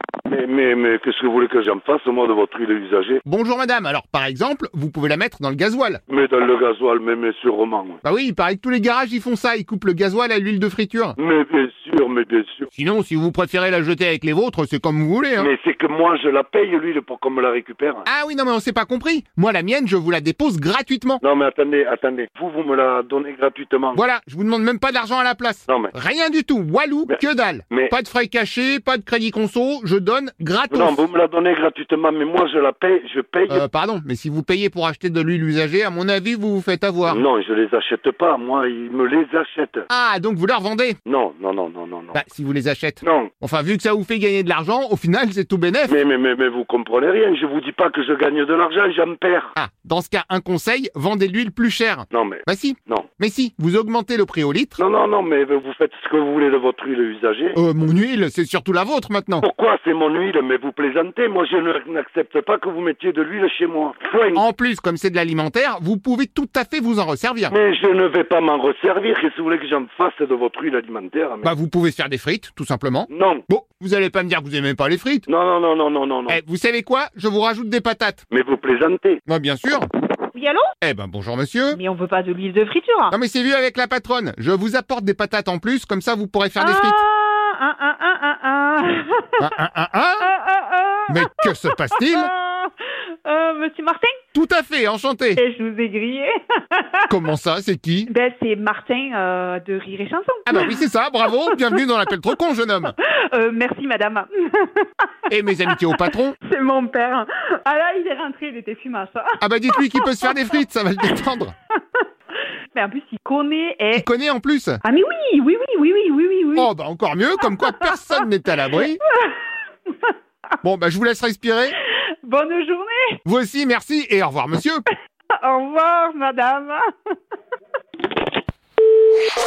Mais, mais, mais qu'est-ce que vous voulez que j'en fasse, moi, de votre huile usagée Bonjour madame, alors par exemple, vous pouvez la mettre dans le gasoil. Mais dans le gasoil, mais, mais sûrement. Bah oui, il paraît que tous les garages ils font ça, ils coupent le gasoil à l'huile de friture. Mais bien sûr, mais bien sûr. Sinon, si vous préférez la jeter avec les vôtres, c'est comme vous voulez. Hein. Mais c'est que moi, je la paye, l'huile, pour qu'on me la récupère. Ah oui, non mais on s'est pas compris. Moi la mienne, je vous la dépose gratuitement. Non, mais attendez, attendez. Vous, vous me la donnez gratuitement. Voilà, je vous demande même pas d'argent à la place. Non, mais... Rien du tout, walou, Mais- que dalle. mais- Pas de frais cachés, pas de crédit conso, je donne gratos. Non, vous me la donnez gratuitement, mais moi, je la paye, je paye... Euh, pardon, mais si vous payez pour acheter de l'huile usagée, à mon avis, vous vous faites avoir. Non, je les achète pas, moi, ils me les achètent. Ah, donc vous leur vendez Non, non, non, non, non, non. Bah, si vous les achetez. Non, Enfin, vu que ça vous fait gagner de l'argent, au final, c'est tout bénef. mais, mais, mais, mais vous comprenez rien, je vous dis pas que je gagne de l'argent, j'en perds. Ah, dans ce cas, un conseil, vendez l'huile plus chère. Non, mais... Bah si. Non. Mais si, vous augmentez le prix au litre. Non, non, non, mais vous faites ce que vous voulez de votre huile usagée. Euh, mon huile, c'est surtout la vôtre maintenant. Pourquoi c'est mon huile Mais vous plaisantez, moi je ne- n'accepte pas que vous mettiez de l'huile chez moi. Point. En plus, comme c'est de l'alimentaire, vous pouvez tout à fait vous en resservir. Mais je ne vais pas m'en resservir, et si vous voulez que j'en fasse de votre huile alimentaire mais- Bah, vous pouvez faire des frites, tout simplement. Non, Bon, vous allez pas me dire que vous aimez pas les frites. non, non, non, non, non, non, non. Eh, vous savez quoi Je vous rajoute des patates. Mais vous plaisantez. Bah, bien sûr. Oui, allô Eh ben, bonjour monsieur. Mais on veut pas de l'huile de friture. Non mais c'est vu avec la patronne. Je vous apporte des patates en plus, comme ça vous pourrez faire des frites. Ah, un, un, un, un, un. Hein, hein, hein, hein Ah, ah, ah. mais que se passe-t-il Ah, euh, Monsieur Martin, Tout à fait, enchanté. Eh, je vous ai grillé. Comment ça, c'est qui ben, c'est Martin euh, de Rire et Chanson. Ah bah oui, c'est ça, bravo, bienvenue dans l'appel trop con, jeune homme. Euh, merci, madame. Et mes amitiés au patron c'est mon père. Ah là, il est rentré, il était fumant, ça. Ah bah dites-lui qu'il peut se faire des frites, ça va le détendre. Mais en plus, il connaît. eh. Il connaît en plus. Ah, mais oui, oui, oui, oui, oui, oui, oui, oui. Oh bah encore mieux, comme quoi personne n'est à l'abri. Bon bah je vous laisse respirer. Bonne journée. Vous aussi, merci et au revoir monsieur. Au revoir, madame.